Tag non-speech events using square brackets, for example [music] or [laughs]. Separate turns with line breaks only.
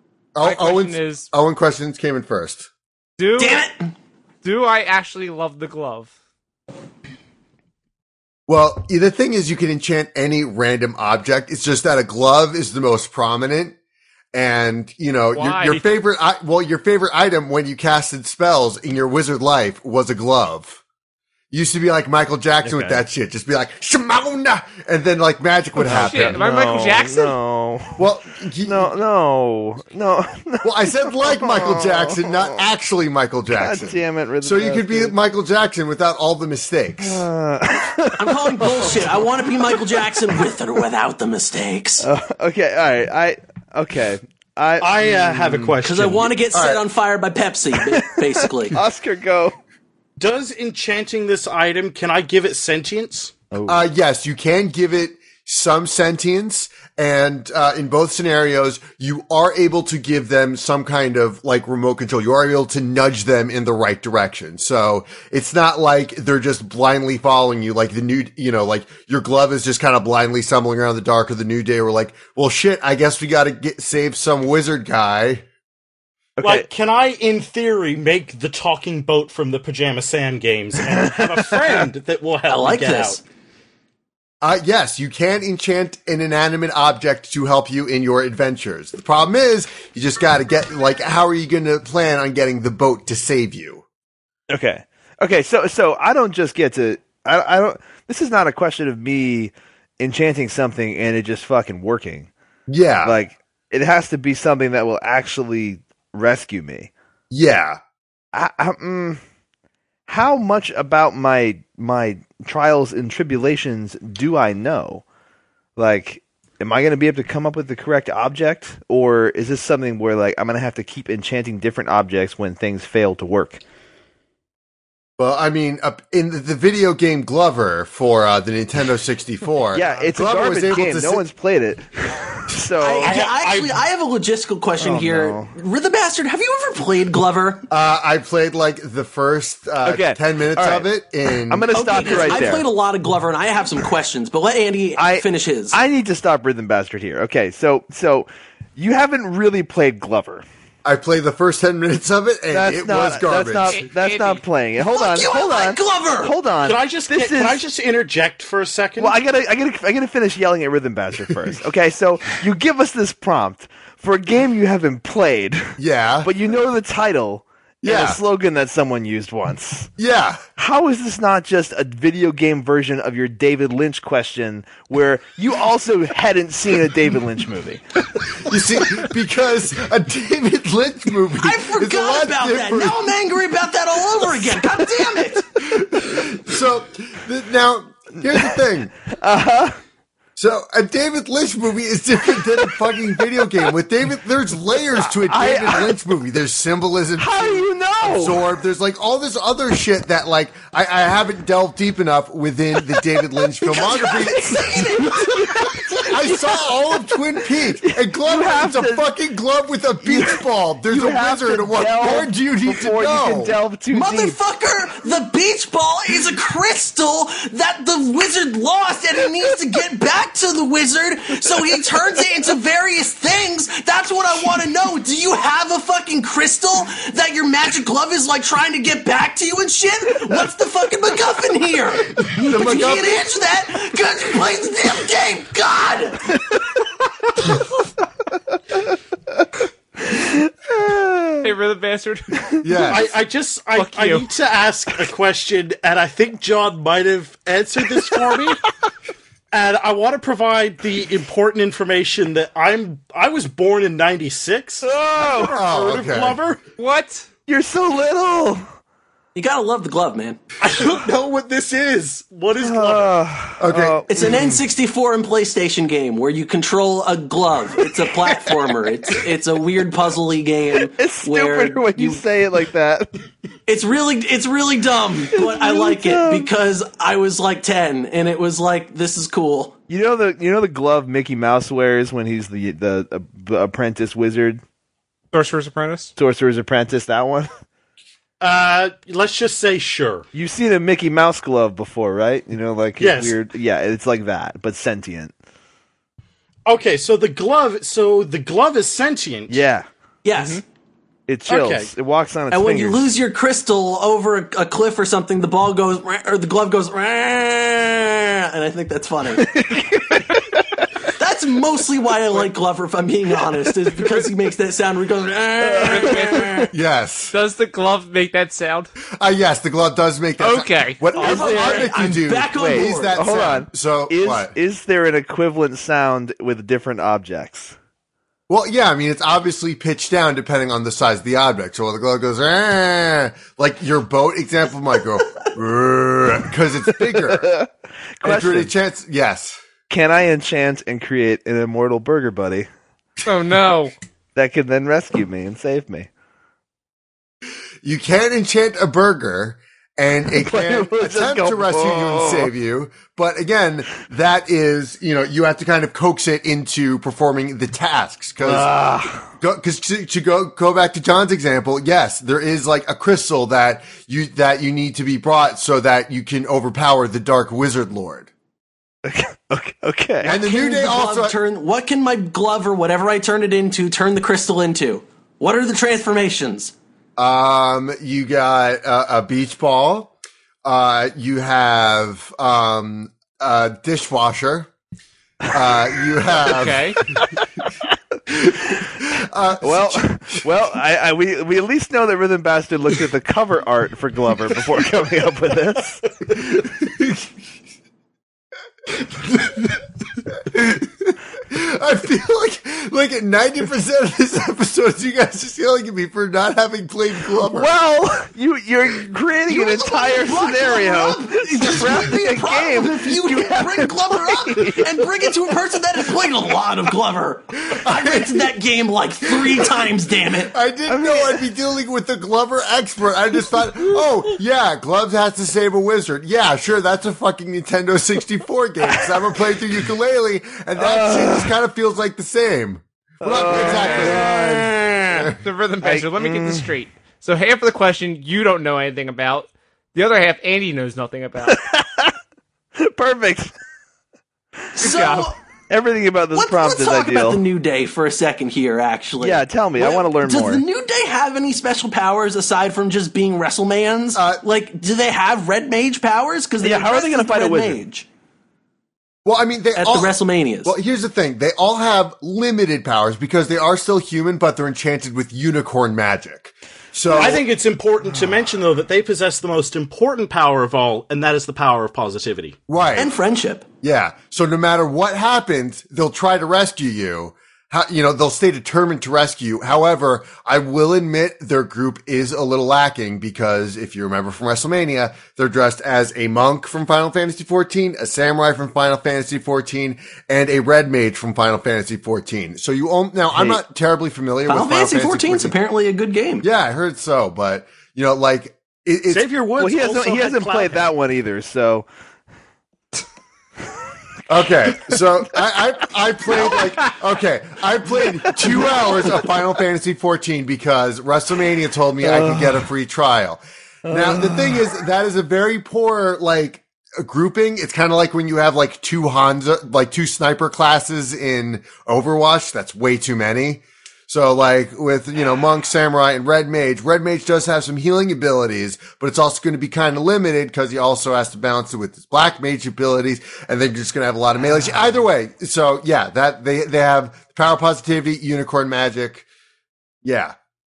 Oh,
My question
Owen's,
is-
Owen questions came in first.
Do
Damn it!
do I actually love the glove?
Well, the thing is, you can enchant any random object. It's just that a glove is the most prominent, and you know your,
Why?
your favorite. i- Well, your favorite item when you casted spells in your wizard life was a glove. You Used to be like Michael Jackson with
Okay.
that shit. Just be like Shimona, and then like magic would happen.
Shit, am I Michael
No,
Jackson?
No.
Well, he-
No, no, no, [laughs] no.
well, I said like Michael Jackson,
[laughs]
not actually Michael
God
Jackson.
damn it, Rhythm
So you could be
Bastard.
Michael Jackson without all the mistakes.
Uh,
I'm calling bullshit. I want to be Michael Jackson with or without the mistakes.
[laughs] okay, all right. I okay. I,
I uh, have a question.
Because I want to get set
right.
on fire by Pepsi, ba- basically.
[laughs]
Oscar go.
Does enchanting this item can I give it sentience?
Uh, yes, you can give it some sentience, and uh, in both scenarios, you are able to give them some kind of like remote control. You are able to nudge them in the right direction. So it's not like they're just blindly following you, like the new, you know, like your glove is just kind of blindly stumbling around in the dark of the new day. We're like, well, shit, I guess we got to get save some wizard guy.
Okay.
Like, can I, in theory, make the talking boat from the Pajama Sam games and have [laughs] a friend that will
I
help
like
me get
this.
out?
Uh, yes, you can enchant an inanimate object to help you in your adventures. The problem is, you just gotta get, like, how are you gonna plan on getting the boat to save you?
Okay. Okay. So so I don't just get to. I I don't. This is not a question of me enchanting something and it just fucking working.
Yeah.
Like it has to be something that will actually rescue me.
yeah.
I, I, mm, how much about my my trials and tribulations do I know? Like, am I going to be able to come up with the correct object, or is this something where like I'm going to have to keep enchanting different objects when things fail to work?
Well, I mean, up in the, the video game Glover for uh, the Nintendo 64.
[laughs] Yeah, it's a
Glover was
garbage
able
game.
to
No
si-
one's played it, [laughs] so
I,
I,
I actually, I, have a logistical question
Oh,
here.
no.
Rhythm Bastard, have you ever played Glover?
uh, I played, like, the first uh,
Okay.
10 minutes
All right.
of it in.
am going to stop you
because
right
I
there.
played a lot of Glover, and I have some questions. But let Andy
I-
finish his.
I need to stop Rhythm Bastard here. Okay, so so you haven't really played Glover.
I played the first 10 minutes of it, and
That's
it
not,
was garbage.
That's not, that's not playing it. Hold on,
you, I
hold
like
on,
Glover!
Hold on.
Can I just
This
can
is-
I just interject for a second?
Well, I gotta, I gotta, I gotta finish yelling at Rhythm Bastard
[laughs]
first. Okay, so you give us this prompt for a game you haven't played,
yeah.
but you know the title and
Yeah.
a slogan that someone used once.
yeah.
How is this not just a video game version of your David Lynch question, where you also hadn't seen a David Lynch movie?
You see, because a David Lynch movie.
I
is a lot
forgot about that.
different.
Now I'm angry about that all over again. God damn it!
So th- now here's the thing. Uh huh.
Uh-huh.
So a David Lynch movie is different than a fucking video game. With David, there's layers to a
I-
David
I-
Lynch movie. There's symbolism.
How do you know?
Absorb. There's like all this other shit that like I, I haven't delved deep enough within the David
[laughs]
Lynch filmography. [laughs] I saw all of Twin Peaks. And glove
You have
it's a
to-
fucking glove with a beach ball. There's
You
a
have to
wizard. and What
delve
more do you need to
before
know?
you can delve too deep?
Motherfucker, the beach ball is a crystal that the wizard lost and he needs to get back to the wizard, so he turns it into various things. That's what I want to know. Do you have a fucking crystal that your magic glove is like trying to get back to you and shit? What's the fucking MacGuffin here? [laughs] but you can't answer that because you played the damn game. God!
Hey, rhythm bastard.
Yeah.
I, I just I,
Fuck
I
you.
need to ask a question, and I think John might have answered this for me. and I want to provide the important information that I'm I was born in '96.
Oh,
oh,
Glover,
[laughs] what?
you're so little.
You gotta love the glove, man.
I don't know what this is. What is
Uh,
Glover?
Okay.
Oh.
It's an N64 and PlayStation game where you control a glove.
[laughs]
It's a platformer. it's it's a weird puzzly game.
It's stupider when you say it like that. [laughs]
It's really it's really dumb, but I like it because I was like 10 and it was like this is cool.
You know the you know the glove Mickey Mouse wears when he's the the, uh, the apprentice wizard,
Sorcerer's Apprentice.
sorcerer's apprentice. That one. [laughs]
Uh, let's just say sure.
You've seen a Mickey Mouse glove before, right? You know, like his
Yes.
weird. Yeah, it's like that, but sentient.
Okay, so the glove, so the glove is sentient.
Yeah,
Yes.
it chills.
Okay.
It walks on Mm-hmm. its
And when you
fingers.
lose your crystal over a, a cliff or something, the ball goes "Rah," or the glove goes "Rah," and I think that's funny.
[laughs]
that's mostly why I like Glover if I'm being honest, is because he makes that sound where he goes
[laughs]
"Rah."
Yes.
Does the glove make that sound?
Uh, yes, the glove does make that.
Okay.
Sound. Whatever
Okay,
object you
I'm
do
back on
is
board.
that
Hold
sound.
on.
So
is
what?
is there an equivalent sound with different objects?
well, yeah, I mean, it's obviously pitched down depending on the size of the object. So while the glove goes, "Ah," like your boat example might go, [laughs] because it's bigger. If you're
Question.
any chance, yes.
Can I enchant and create an immortal burger buddy
Oh no.
that could then rescue me and save me?
You can enchant a burger
[laughs]
and it
But
can
it will just
attempt
go,
to rescue you and
"Whoa."
save you. But again, that is, you know, you have to kind of coax it into performing the tasks.
Ah.
Cause,
Ah.
go- 'cause to, to go, go back to John's example, yes, there is like a crystal that you, that you need to be brought so that you can overpower the dark wizard lord.
[laughs] Okay. okay.
And the new
Can
day
the glove
also,
turn what can my glove or whatever I turn it into turn the crystal into? What are the transformations?
Um, you got uh, a beach ball. Uh, you have um, a dishwasher. Uh, you have
Okay.
Well, [laughs] well, I, I we we at least know that Rhythm Bastard looked at the cover art for Glover before
[laughs]
coming up with this.
[laughs] I feel like like at ninety percent of this episode, you guys are yelling at me for not having played Glover.
Well, you you're creating an entire scenario surrounding a
Problem
game.
if you, bring Glover up and bring it to a person that has played a lot of Glover. I went to that game like three times, damn it.
I didn't know I'd be dealing with the Glover expert. I just thought, oh yeah, Gloves has to save a wizard. Yeah, sure, that's a fucking Nintendo sixty four game. So I'm gonna play through ukulele, and that shit just kind of feels like the same. Well, not exactly.
the rhythm bastard. Let me get this straight. So half of the question you don't know anything about. The other half Andy knows nothing about.
Perfect.
So
job.
Everything about this
let's,
prompt
let's
is
talk
ideal.
about the New Day for a second here, actually.
yeah, tell me. I want to learn
Does
more.
the New Day have any special powers aside from just being WrestleMans?
Uh,
like, do they have Red Mage powers? Because
Yeah, how are they
going
gonna
to
fight a
Red
wizard? Oh,
Mage
Well, I mean, they
at
all,
the WrestleManias?
Well, here's the thing: they all have limited powers because they are still human, but they're enchanted with unicorn magic. So
I think it's important to mention though that they possess the most important power of all, and that is the power of positivity.
right,
and friendship.
yeah. So no matter what happens, they'll try to rescue you. How, you know, they'll stay determined to rescue. you. However, I will admit their group is a little lacking because if you remember from WrestleMania, they're dressed as a monk from Final Fantasy XIV, a samurai from Final Fantasy XIV, and a red mage from Final Fantasy XIV. So you all, now I'm not terribly familiar
Final
with Final
Fantasy 14 is apparently a good game.
Yeah, I heard so, but you know, like it, it's
Xavier Woods.
well, he hasn't
also
he
had
hasn't
cloud
played
power.
that one either. So
okay. So I, I I played like okay, I played two hours of Final Fantasy 14 because WrestleMania told me I could get a free trial. Now the thing is that is a very poor like grouping. It's kind of like when you have like two Hanza, like two sniper classes in Overwatch. That's way too many. So like with, you know, monk, samurai, and red mage, red mage does have some healing abilities, but it's also going to be kind of limited because he also has to balance it with his black mage abilities. And then you're just going to have a lot of melee. Either way. So yeah, that they, they have power positivity, unicorn magic. Yeah.